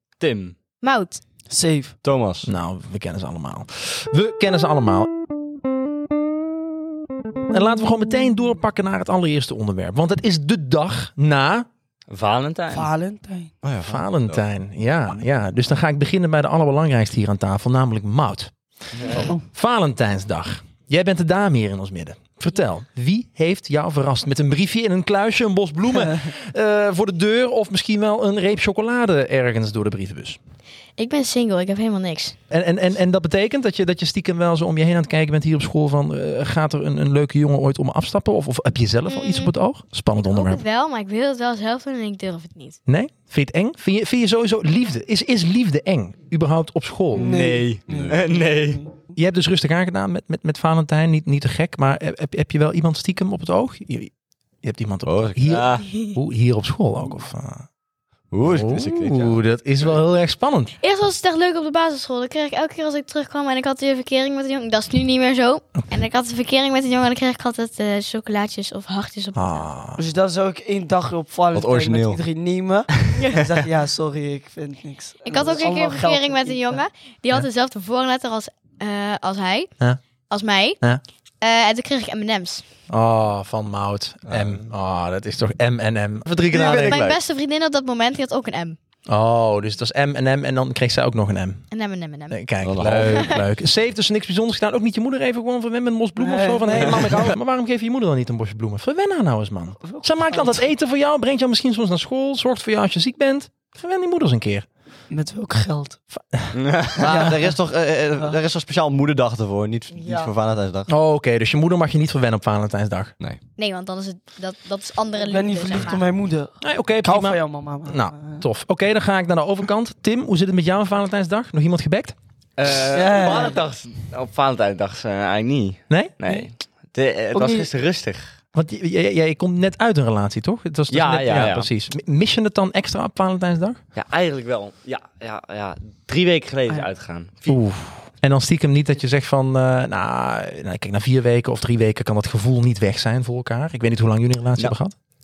Tim. Mout. Safe. Mm. Thomas. Nou, we kennen ze allemaal. We kennen ze allemaal. En laten we gewoon meteen doorpakken naar het allereerste onderwerp. Want het is de dag na Valentijn. Valentijn. oh ja, Valentijn. Ja, ja, dus dan ga ik beginnen bij de allerbelangrijkste hier aan tafel, namelijk Mout. Valentijnsdag. Jij bent de dame hier in ons midden. Vertel, wie heeft jou verrast met een briefje in een kluisje, een bos bloemen eh, voor de deur of misschien wel een reep chocolade ergens door de brievenbus? Ik ben single, ik heb helemaal niks. En, en, en, en dat betekent dat je, dat je stiekem wel zo om je heen aan het kijken bent hier op school van eh, gaat er een, een leuke jongen ooit om me afstappen of, of heb je zelf al iets op het oog? Spannend Ik hoop onderwerp. het wel, maar ik wil het wel zelf doen en ik durf het niet. Nee? Vind je het eng? Vind je, vind je sowieso liefde? Is, is liefde eng? Überhaupt op school? Nee. Nee. Eh, nee. Je hebt dus rustig aangedaan met, met, met Valentijn. Niet, niet te gek, maar heb, heb- heb je wel iemand stiekem op het oog? Je, je hebt iemand op het oog. Hier, Ah. Ja. hoe, hier op school ook? Of, eh? Oeh, ik wist ik dit, ja. Oeh, dat is wel heel erg spannend. Eerst was het echt leuk op de basisschool. Dan kreeg ik elke keer als ik terugkwam en ik had weer verkering met een jongen. Dat is nu niet meer Oh. zo. En ik had een verkering met een jongen en dan kreeg ik altijd eh, chocolaatjes of hartjes op. Ah. Dus dat zou ik één dag op Valentijn Wat origineel. met iedereen nemen. En zeg ja, sorry, ik vind niks. Ik had ook een keer een verkering met een jongen. Die had Ja. dezelfde voorletter als, eh, als hij. Ja. Als mij. Ja. Eh, en toen kreeg ik M&M's. Oh, van Mout. M. Oh, dat is toch M en M. Even drie keer Die ben ik nadenken. Mijn leuk. beste vriendin op dat moment, die had ook een M. Oh, dus dat is M en M en dan kreeg zij ook nog een M. Een M en M en M. Nee, Kijk, Wat een leuk, leuk. Ze heeft dus niks bijzonders gedaan. Ook niet je moeder even gewoon verwennen met een bos bloemen Nee. of zo. Van, hé hey, man, ik hou Maar waarom geef je je moeder dan niet een bosje bloemen? Verwen haar nou eens, man. Zij maakt altijd eten voor jou, brengt jou misschien soms naar school, zorgt voor jou als je ziek bent. Verwen die moeders een keer. Met welk geld? Maar er, is toch, eh, eh, er is toch speciaal moederdag ervoor, niet, niet Ja. voor Valentijnsdag. Oh, Oké, dus je moeder mag je niet verwennen op Valentijnsdag. Nee, want dan is het, dat, dat is andere Ik ben niet liefde, zeg verliefd maar. op mijn moeder. Nee, Oké, Ik hou prima. van jou, mama. maar- Nou, tof. Oké, dan ga ik naar de overkant. Tim, hoe zit het met jou aan Valentijnsdag? Nog iemand gebekt? Eh, Ja. op, Valentijns, op Valentijnsdag eh, eigenlijk niet. Nee? Nee. De- eh, het Ook was niet- gisteren rustig. Want j- j- jij, komt net uit een relatie, toch? Het was dus Ja, net- ja, ja. precies. M- Mis je het dan extra op Valentijnsdag? Ja, eigenlijk wel. Ja, ja, ja. Drie weken geleden Ah, is uitgegaan. Vier- Oeh. En dan stiekem niet dat je zegt van, eh, nou, nou, kijk, na vier weken of drie weken kan dat gevoel niet weg zijn voor elkaar. Ik weet niet hoe lang jullie een relatie Ja. hebben gehad.